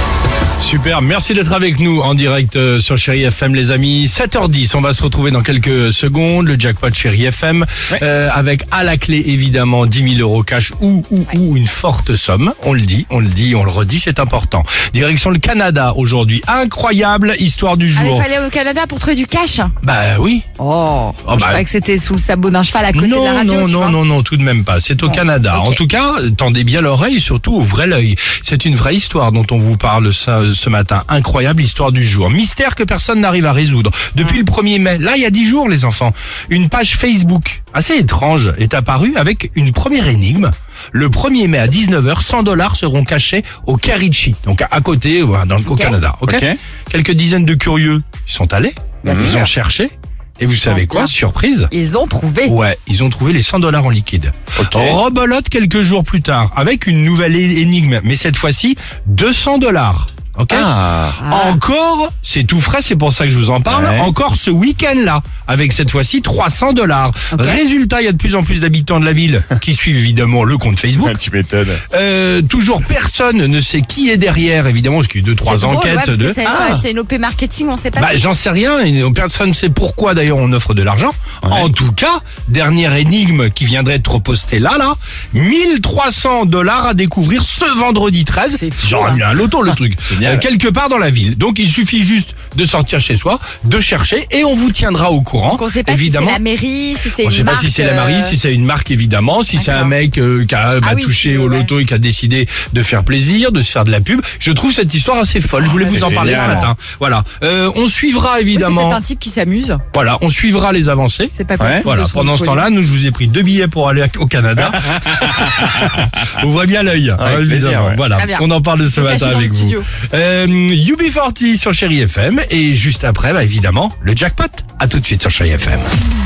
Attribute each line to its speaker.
Speaker 1: Super, merci d'être avec nous en direct euh, sur Chéri FM les amis. 7h10, on va se retrouver dans quelques secondes, le jackpot Chéri FM, euh, avec à la clé évidemment 10 000 euros cash ou, ou, ou une forte somme. On le dit, on le dit, on le redit, c'est important. Direction le Canada aujourd'hui. Incroyable histoire du
Speaker 2: Ah, il
Speaker 1: jour.
Speaker 2: fallait au Canada pour trouver du cash?
Speaker 1: Bah oui.
Speaker 2: Oh,
Speaker 1: Oh,
Speaker 2: je
Speaker 1: bah.
Speaker 2: croyais que c'était sous le sabot d'un cheval à côté de la
Speaker 1: Non,
Speaker 2: radio.
Speaker 1: non,
Speaker 2: tu
Speaker 1: non,
Speaker 2: vois.
Speaker 1: non, non, tout de même pas. C'est au Canada. En tout cas, tendez bien l'oreille, surtout ouvrez l'œil. C'est une vraie histoire dont on vous parle ça, ce matin. Incroyable histoire du jour. Mystère que personne n'arrive à résoudre. Depuis le 1er mai, là, il y a 10 jours, les enfants, une page Facebook assez étrange est apparue avec une première énigme. Le 1er mai à 19h, 100 dollars seront cachés au Karichi, donc à côté, dans le, au. Canada. ok
Speaker 3: Ok.
Speaker 1: Quelques dizaines de curieux sont allés,
Speaker 2: Bien
Speaker 1: ils ont cherché, et vous savez quoi?
Speaker 2: bien.
Speaker 1: Surprise
Speaker 2: Ils ont trouvé.
Speaker 1: Ouais, ils ont trouvé les 100 dollars en liquide.
Speaker 3: Ok.
Speaker 1: Rebolote quelques jours plus tard avec une nouvelle énigme, mais cette fois-ci 200 dollars. Ok
Speaker 3: Ah.
Speaker 1: Encore, c'est tout frais, c'est pour ça que je vous en parle.
Speaker 3: Ouais.
Speaker 1: Encore ce week-end-là, avec cette fois-ci 300 dollars. Résultat, il y a de plus en plus d'habitants de la ville qui suivent évidemment le compte Facebook.
Speaker 3: Tu m'étonnes.
Speaker 1: Euh, toujours personne ne sait qui est derrière, évidemment, parce qu'il y a eu deux trois
Speaker 2: drôle,
Speaker 1: enquêtes
Speaker 2: ouais, parce que
Speaker 1: de.
Speaker 2: C'est
Speaker 3: Ah.
Speaker 2: une OP marketing, on sait pas.
Speaker 1: Bah, j'en sais rien, et personne ne sait pourquoi d'ailleurs on offre de l'argent. En tout cas, dernière énigme qui viendrait être postée là, là, 1300 dollars à découvrir ce vendredi 13.
Speaker 2: C'est fou,
Speaker 1: Genre
Speaker 2: hein.
Speaker 1: un loto le truc.
Speaker 3: Génial.
Speaker 1: Euh, quelque part dans la ville. Donc il suffit juste de sortir chez soi, de chercher et on vous tiendra au courant.
Speaker 2: Donc on sait pas
Speaker 1: évidemment.
Speaker 2: si c'est la mairie, si c'est
Speaker 1: On
Speaker 2: une
Speaker 1: sait pas
Speaker 2: marque,
Speaker 1: si c'est la Marie,
Speaker 2: euh,
Speaker 1: si c'est une marque évidemment, si c'est un mec euh, qui a bah,
Speaker 2: oui,
Speaker 1: touché au
Speaker 2: ouais.
Speaker 1: loto et qui a décidé de faire plaisir, de se faire de la pub. Je trouve cette histoire assez folle. Je voulais
Speaker 2: bah,
Speaker 1: vous en
Speaker 3: c'est
Speaker 1: parler ce matin. Voilà. Euh, on suivra
Speaker 2: oui, c'est
Speaker 1: évidemment.
Speaker 2: peut-être un type qui s'amuse.
Speaker 1: Voilà, on suivra les avancées.
Speaker 2: C'est pas
Speaker 3: Ouais.
Speaker 2: possible
Speaker 1: Voilà, pendant ce temps-là, nous, je vous ai pris deux billets pour aller au Canada. Ouvrez bien l'œil. hein,
Speaker 3: ouais.
Speaker 1: Voilà, on en parle ce matin avec vous. Euh, UB40 sur Chéri FM et juste après, bah, évidemment, le jackpot. À tout de suite sur Chéri FM.